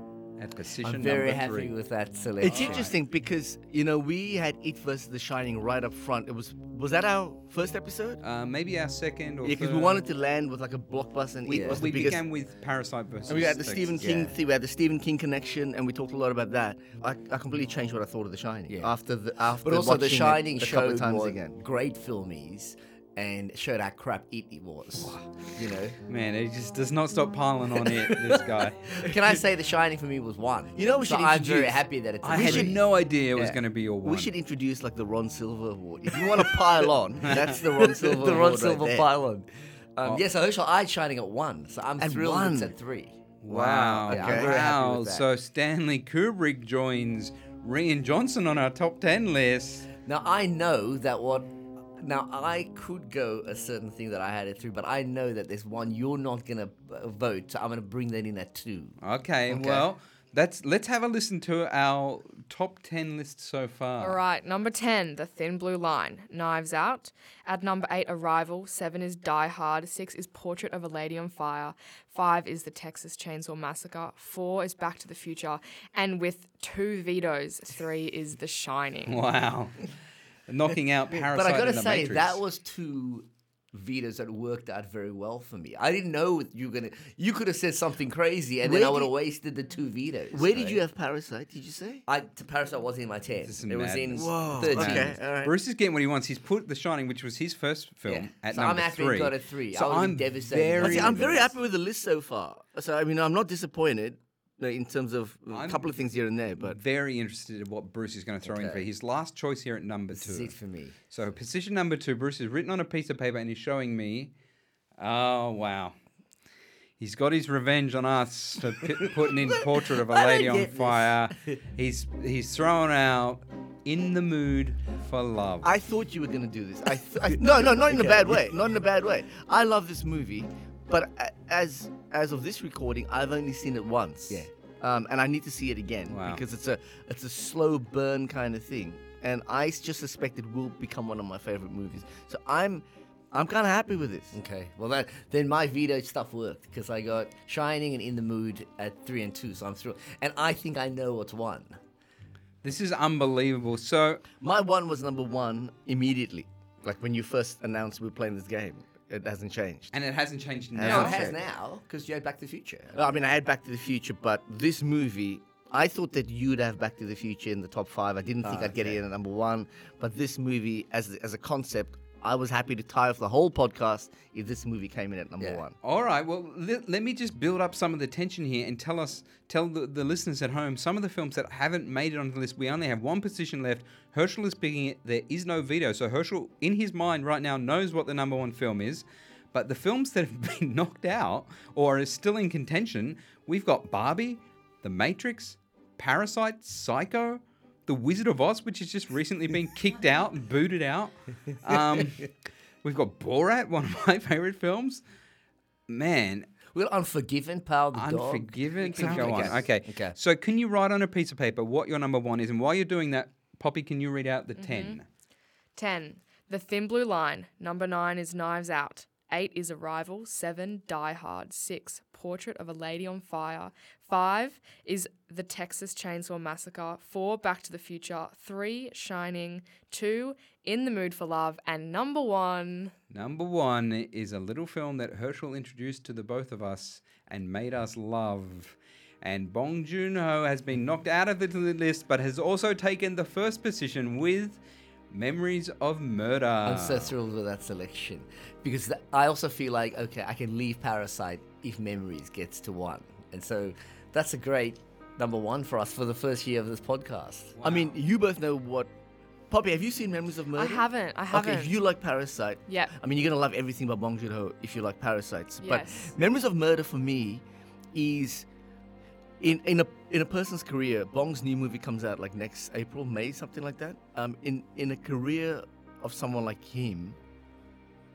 at position I'm very number happy three. with that selection. It's interesting because you know we had It versus The Shining right up front. It was was that our first episode? Uh, maybe our second or Yeah, because we third. wanted to land with like a blockbuster, and We, It was we the biggest. began with Parasite versus. and we had the Texas. Stephen King, thing we had the Stephen King connection, and we talked a lot about that. I, I completely changed what I thought of The Shining Yeah. after the after But also, The watching it Shining a couple showed of times what again. great film is and showed how crap it was. You know? Man, he just does not stop piling on it. This guy. Can I say The Shining for me was one? You know what we so should I'm very introduce? happy that it's a I had three. no idea it was Yeah. going to be your one. We should introduce like the Ron Silver Award. If you want to pile on, that's the Ron Silver the Ron Award Silver right there. pylon. Um, Yes, I shall I shining at one, so I'm At thrilled it's one. at three. Wow. Yeah, I'm okay. very happy Wow. with that. So Stanley Kubrick joins Rian Johnson on our top 10 list. Now I know that what. Now I could go a certain thing that I had it through, but I know that there's one you're not gonna uh, vote, so I'm gonna bring that in at two. Okay, well, that's let's have a listen to our top 10 list so far. All right, number 10, The Thin Blue Line, Knives Out. At number 8, Arrival. 7 is Die Hard. 6 is Portrait of a Lady on Fire. 5 is The Texas Chainsaw Massacre. 4 is Back to the Future. And with two vetoes, 3 is The Shining. Wow. Knocking out Parasite But I gotta and the say Matrix. that was two vetoes that worked out very well for me. I didn't know what you were gonna. You could have said something crazy, and then Where I would have did- wasted the two vetoes. Where did right? you have Parasite? Did you say? I to Paris, I was in my ten. is It was in madness. Whoa, thirteen. okay. all right. Bruce is getting what he wants. He's put The Shining, which was his first film, Yeah. at So I'm number happy it three. got a three. I So would've been I'm devastated if it very. See, I'm Really very good. happy with the list so far. So I mean, I'm not disappointed you know, in terms of a I'm- couple of things here and there, but very interested in what Bruce is going to throw in for Okay. his last choice here at number two. This is it for me. So position number two, Bruce is written on a piece of paper and he's showing me. Oh wow, he's got his revenge on us for p- putting in portrait of a lady on get this. fire. He's he's thrown out in the mood for love. I thought you were going to do this. I, th- I no, no, not in a bad way. Not in a bad way. I love this movie, but a- as as of this recording, I've only seen it once. Yeah. Um, and I need to see it again Wow. because it's a it's a slow burn kind of thing, and I s- just suspect it will become one of my favorite movies. So I'm I'm kind of happy with this. Okay. Well, that then my veto stuff worked because I got Shining and In the Mood at three and two, so I'm thrilled. And I think I know what's one. this is unbelievable. So My one was number one immediately, like when you first announced we were playing this game. It hasn't changed. and it hasn't changed No, now. it has Okay. now because you had Back to the Future. I mean, I had Back to the Future, but this movie, I thought that you'd have Back to the Future in the top five. I didn't Ah, think I'd get it in at number one, but this movie, as as a concept, I was happy to tie off the whole podcast if this movie came in at number Yeah. one. All right. Well, let, let me just build up some of the tension here and tell us, tell the, the listeners at home, some of the films that haven't made it onto the list. We only have one position left. Herschel is picking it. There is no veto. So Herschel, in his mind right now, knows what the number one film is. But the films that have been knocked out or are still in contention, we've got Barbie, The Matrix, Parasite, Psycho, The Wizard of Oz, which has just recently been kicked out and booted out. Um, we've got Borat, one of my favorite films. Man, Well, Unforgiven, pal, the dog. Unforgiven can go on. Okay. Okay. Okay. So, can you write on a piece of paper what your number one is? And while you're doing that, Poppy, can you read out the 10? 10. The Thin Blue Line. Number 9 is Knives Out. 8 is Arrival. 7. Die Hard. 6. Portrait of a Lady on Fire. 5 is The Texas Chainsaw Massacre. 4. Back to the Future. 3. Shining. 2. In the Mood for Love. And number 1. Number one is a little film that Herschel introduced to the both of us and made us love. And Bong Joon Ho has been knocked out of the li- list, but has also taken the first position with Memories of Murder. I'm so Oh. thrilled with that selection because th- I also feel like okay, I can leave Parasite if Memories gets to one, and so that's a great number one for us for the first year of this podcast. I mean, you both know what. Poppy, have you seen Memories of Murder? haven't, I Okay, haven't. if you like Parasite, Yep. I mean, you're gonna love everything by Bong Joon Ho if you like Parasites. Yes. But Memories of Murder for me is in in a in a person's career. Bong's new movie comes out like next April, May, something like that. Um, in in a career of someone like him,